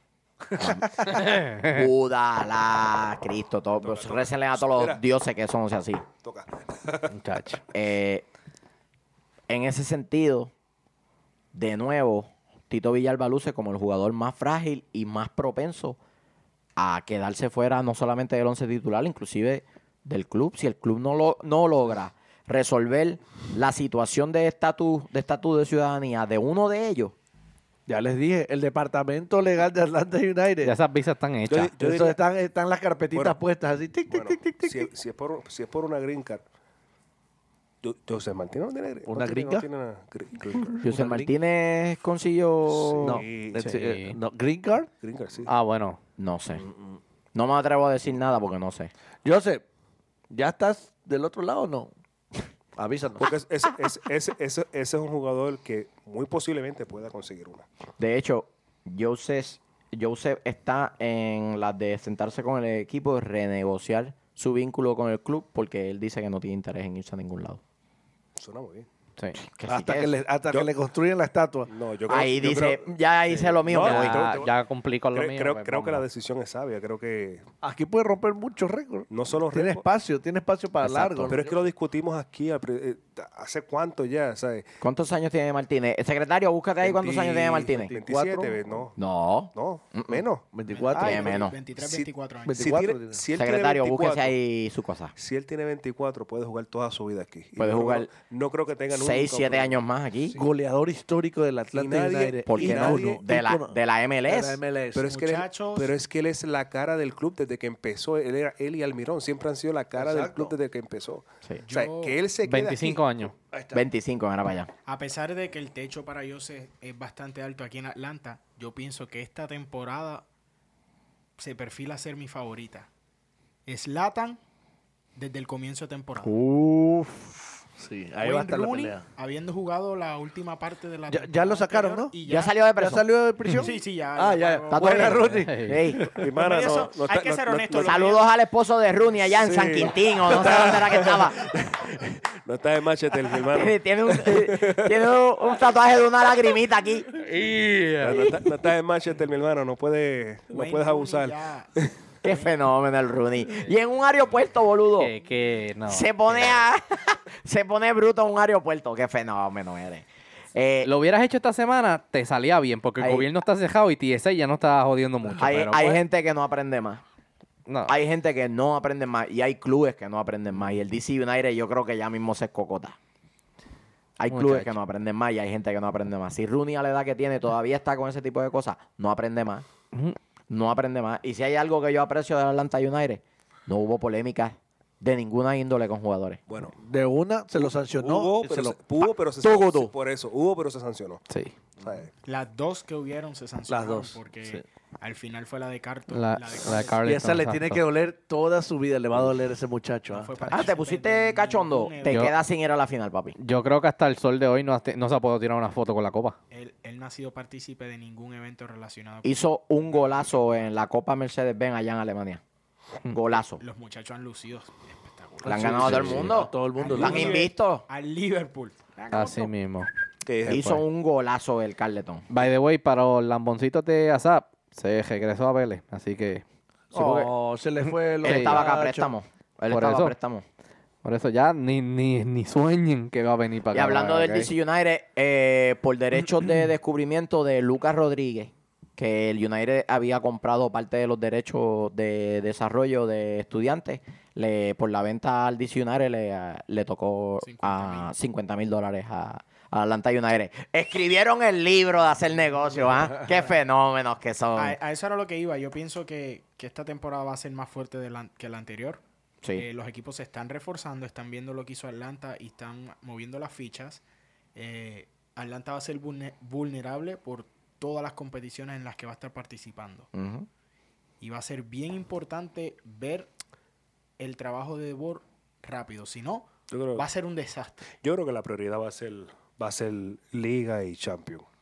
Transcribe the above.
Buda, la, Cristo, todo. Pues, récenle a todos Mira. los dioses que eso no sea así. Toca. Muchacho. Eh, en ese sentido, de nuevo, Tito Villalba luce como el jugador más frágil y más propenso a quedarse fuera no solamente del once titular, inclusive del club. Si el club no, lo, no logra resolver la situación de estatus de, estatus de ciudadanía de uno de ellos, Ya les dije, el departamento legal de Atlanta United. Ya esas visas están hechas. Eso diría- están, están las carpetitas Bueno, puestas así. Tic, tic, Bueno, tic, tic, tic, si, tic. si es por, si es por una green card, yo, José Martínez no tiene ¿Una no green tiene- card? No tiene una gr- green card. José Martínez consiguió... No, Sí, es- sí. eh, no, Green Card. Green card, sí. Ah, bueno. No sé. No me atrevo a decir nada porque no sé. Joseph, ¿ya estás del otro lado o no? Avísanos. Pues, Porque es- es- es- ese- ese- ese es un jugador que muy posiblemente pueda conseguir una. De hecho, Joseph Joseph está en la de sentarse con el equipo y renegociar su vínculo con el club porque él dice que no tiene interés en irse a ningún lado. Suena muy bien. Sí. Que sí hasta que que, es. le, hasta que Yo- Mm. le construyen la estatua. No, yo creo- Ahí yo dice, creo- ya hice lo mío, No, me voy. Ah, creo- Ya, ya cumplí con lo creo- mío. creo- pues, creo que la vamos. decisión es sabia. Creo que Aquí puede romper muchos récords. no solo Tiene récord, espacio, tiene espacio para Exacto. largo. Pero es que lo discutimos aquí al pri- eh, hace cuánto ya, ¿sabes? ¿Cuántos años tiene Martínez? Eh, Secretario, búscate ahí cuántos años tiene 20, Martínez. 27, ¿24? no. No. No, menos. 24. Ay, menos. 23, Sí. 24 años. Si 24 tiene- tiene. si él tiene Secretario, 24, búsquese ahí su cosa. Si él tiene 24, puede jugar toda su vida aquí. Y Puede no creo- jugar No creo que tengan 6, 7 problema. años más aquí. Goleador histórico del Atlanta Y nadie- United. ¿Por y qué no? nadie- De la, de la MLS. De la MLS. Pero es, que él, Muchachos. pero es que él es la cara del club desde que empezó. Él, era, él y Almirón siempre han sido la cara del Exacto. club desde que empezó. Sí. O sea, Yo- que él se queda 25 años. 25, era para allá. A pesar de que el techo para Jose es bastante alto aquí en Atlanta, yo pienso que esta temporada se perfila ser mi favorita. Slatan desde el comienzo de temporada. Sí, ahí va a Wayne estar la Rooney, pelea. habiendo jugado la última parte de la Ya- ya temporada lo sacaron, anterior ¿no? y Ya, salió de ¿Ya preso. salió de prisión? Sí, sí, ya. Ah, ya. pagó. Está todo Buena, bien. Rooney. Ey. aquí. Mi mana, Pero no- eso, no hay está- que no- ser no- honesto. no- Saludos al esposo de Rooney allá en Sí. San Quintín o no sé dónde era que estaba. No está de machete, mi hermano. Tiene, tiene un, tiene un- un tatuaje de una lagrimita aquí. No, no está, no está de Manchester, mi hermano. No, puede, no Wayne puedes Rooney abusar. ya- Qué fenómeno el Rooney. Y en un aeropuerto, boludo. Que, que no. Se pone a, se pone bruto en un aeropuerto. Qué fenómeno eres. Eh, Lo hubieras hecho esta semana, te salía bien, porque el Hay- gobierno está cejado y TSA ya no está jodiendo mucho. hay pero, hay pues, gente que no aprende más. no. Hay gente que no aprende más y hay clubes que no aprenden más. Y el DC United yo creo que ya mismo se escocota. Hay clubes Muchacho. que no aprenden más y hay gente que no aprende más. Si Rooney a la edad que tiene todavía está con ese tipo de cosas, no aprende más. Ujú. No aprende más. Y si hay algo que yo aprecio del Atlanta United, no hubo polémicas de ninguna índole con jugadores. Bueno, De una se lo sancionó. hubo, y pero se se, lo- hubo, pero se Tú, sancionó. tú. Por eso, hubo, pero se sancionó. Sí. ¿sabes? Las dos que hubieron se sancionaron Las dos, porque sí. al final fue la de Carton. La, la de la de Carlton. Y Carlton, esa le exacto. tiene que doler toda su vida. Le va a doler ese muchacho. No ¿ah? fue para Ah, te Chile, pusiste de cachondo. ningún Te Yo- quedas sin ir a la final, papi. Yo creo que hasta el sol de hoy no, has te- no se ha podido tirar una foto con la copa. Él, él no ha sido partícipe de ningún evento relacionado Hizo un golazo en la Copa Mercedes-Benz allá en Alemania. Golazo. con... Los muchachos han lucido espectacular. Le han ganado a todo el mundo. Todo el mundo. Lo han Lucido. invisto. Al Liverpool. Le han ganado Así todo. mismo. Que es- Hizo un golazo el Carleton. By the way, para los lamboncitos de ASAP, se regresó a Vélez, así que... Oh, se le fue el Él estaba acá a muchacho. préstamo. Él Por estaba a eso. préstamo. Por eso ya ni, ni, ni sueñen que va a venir para Y acá. hablando ¿verdad? del ¿Ok? DC United, eh, por derechos de descubrimiento de Lucas Rodríguez, que el United había comprado parte de los derechos de desarrollo de estudiantes, le, por la venta al DC United le, ah, le tocó a 50 mil dólares a, a Atlanta United. Escribieron el libro de hacer negocios, ¿ah? Qué fenómenos que son. A, a eso era lo que iba. Yo pienso que, que esta temporada va a ser más fuerte de la- que la anterior. Sí. Eh, los equipos se están reforzando, están viendo lo que hizo Atlanta y están moviendo las fichas. Eh, Atlanta va a ser vulne- vulnerable por todas las competiciones en las que va a estar participando. Ujú. Y va a ser bien importante ver el trabajo de Debor rápido. Si no, yo, creo, va a ser un desastre. yo creo que la prioridad va a ser, va a ser Liga y Champions.